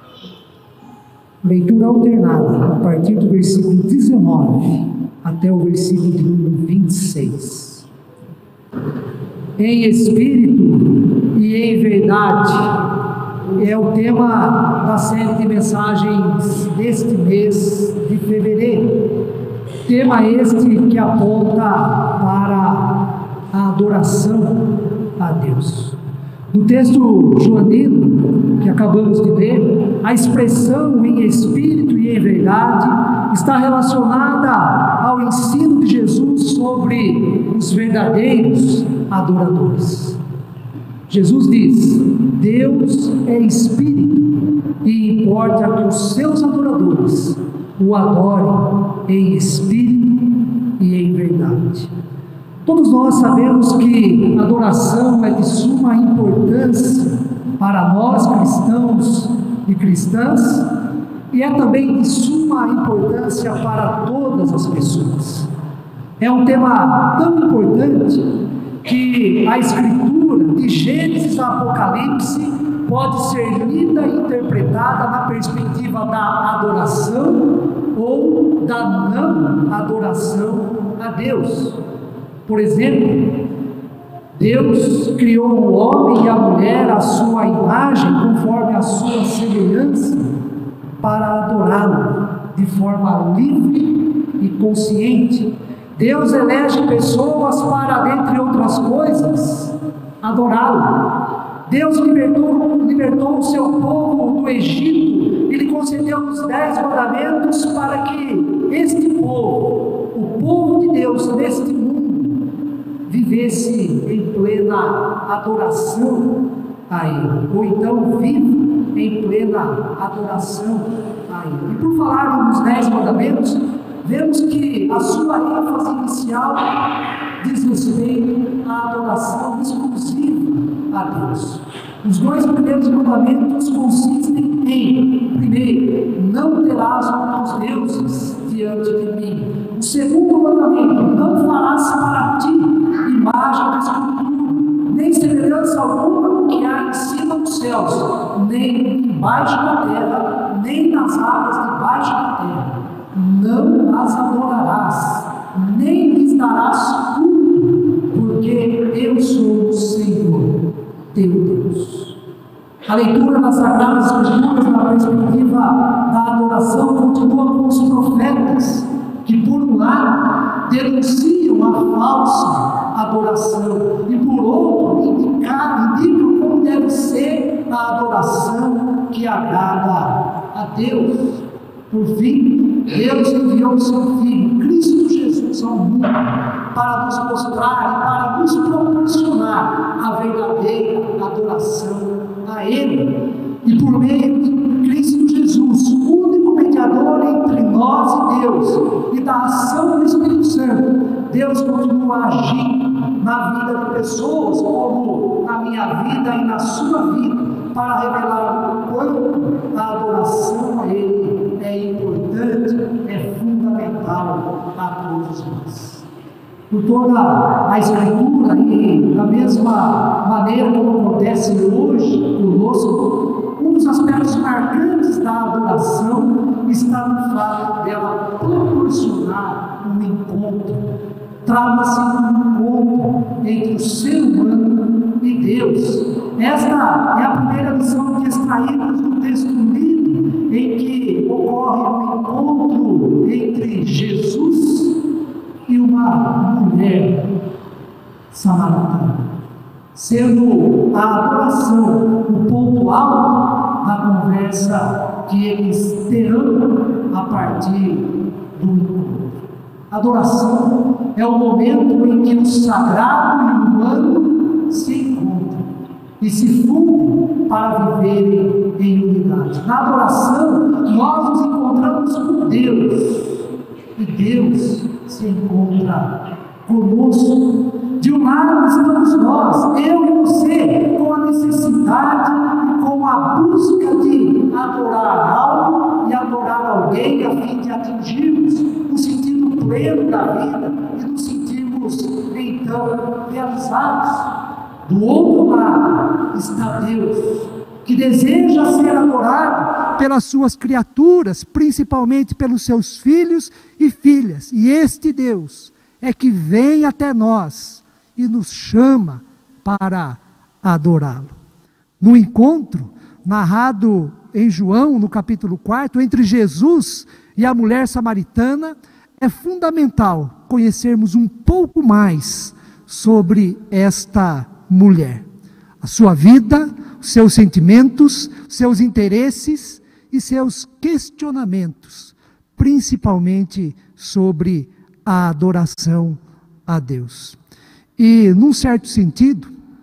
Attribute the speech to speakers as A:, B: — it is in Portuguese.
A: leitura alternada, a partir do versículo 19 até o versículo de número 26. Em espírito e em verdade é o tema da série de mensagens deste mês de fevereiro. Tema este que aponta para a adoração a Deus. No texto joanino que acabamos de ler, a expressão em espírito e em verdade está relacionada ao ensino de Jesus sobre os verdadeiros adoradores. Jesus diz: Deus é espírito e importa que os seus adoradores o adorem em espírito e em verdade. Todos nós sabemos que adoração é de suma importância para nós cristãos e cristãs e é também de suma importância para todas as pessoas. É um tema tão importante que a Escritura, de Gênesis a Apocalipse, pode ser lida e interpretada na perspectiva da adoração ou da não adoração a Deus. Por exemplo, Deus criou o homem e a mulher à sua imagem, conforme a sua semelhança, para adorá-lo de forma livre e consciente. Deus elege pessoas para, dentre outras coisas, adorá-lo. Deus libertou, libertou o seu povo do Egito e lhe concedeu os dez mandamentos para que este povo, o povo de Deus neste mundo, vivesse em plena adoração a Ele, ou então vive em plena adoração a Ele. E por falar nos Dez Mandamentos, vemos que a sua ênfase inicial diz respeito à adoração exclusiva a Deus. Os dois primeiros mandamentos consistem em, primeiro, não terás outros deuses diante de mim. O segundo mandamento, não farás para ti imagem céus, nem embaixo da terra, nem nas águas debaixo da terra. Não as adorarás, nem lhes darás culto, porque eu sou o Senhor, teu Deus. A leitura das Sagradas Escrituras na perspectiva da adoração continua com os profetas, que por um lado denunciam a falsa adoração, e por outro, indicam como deve ser a adoração que agrada a Deus. Por fim, Deus enviou o seu Filho, Cristo Jesus, ao mundo, para nos mostrar e para nos proporcionar a verdadeira adoração a Ele. E por meio de Cristo Jesus, único mediador entre nós e Deus, e da ação do Espírito Santo, Deus continua agindo na vida de pessoas, como na minha vida e na sua vida, para revelar o quanto a adoração a Ele é importante, é fundamental a todos nós. Por toda a Escritura e da mesma maneira como acontece hoje conosco, um dos aspectos marcantes da adoração está no fato dela proporcionar um encontro trava-se um encontro entre o ser humano e Deus. Esta é a primeira lição que extraímos do texto lido, em que ocorre um encontro entre Jesus e uma mulher samaritana, sendo a adoração o ponto alto da conversa que eles terão a partir do encontro. Adoração é o momento em que o sagrado e o humano se e se fundem para viverem em unidade. Na adoração, nós nos encontramos com Deus e Deus se encontra conosco. De um lado estamos nós, eu e você, com a necessidade e com a busca de adorar algo e adorar alguém a fim de atingirmos o sentido pleno da vida e nos sentirmos então realizados. Do outro lado, está Deus, que deseja ser adorado pelas suas criaturas, principalmente pelos seus filhos e filhas. E este Deus é que vem até nós e nos chama para adorá-lo. No encontro narrado em João, no capítulo 4, entre Jesus e a mulher samaritana, é fundamental conhecermos um pouco mais sobre esta mulher. A sua vida, seus sentimentos, seus interesses e seus questionamentos, principalmente sobre a adoração a Deus. E, num certo sentido,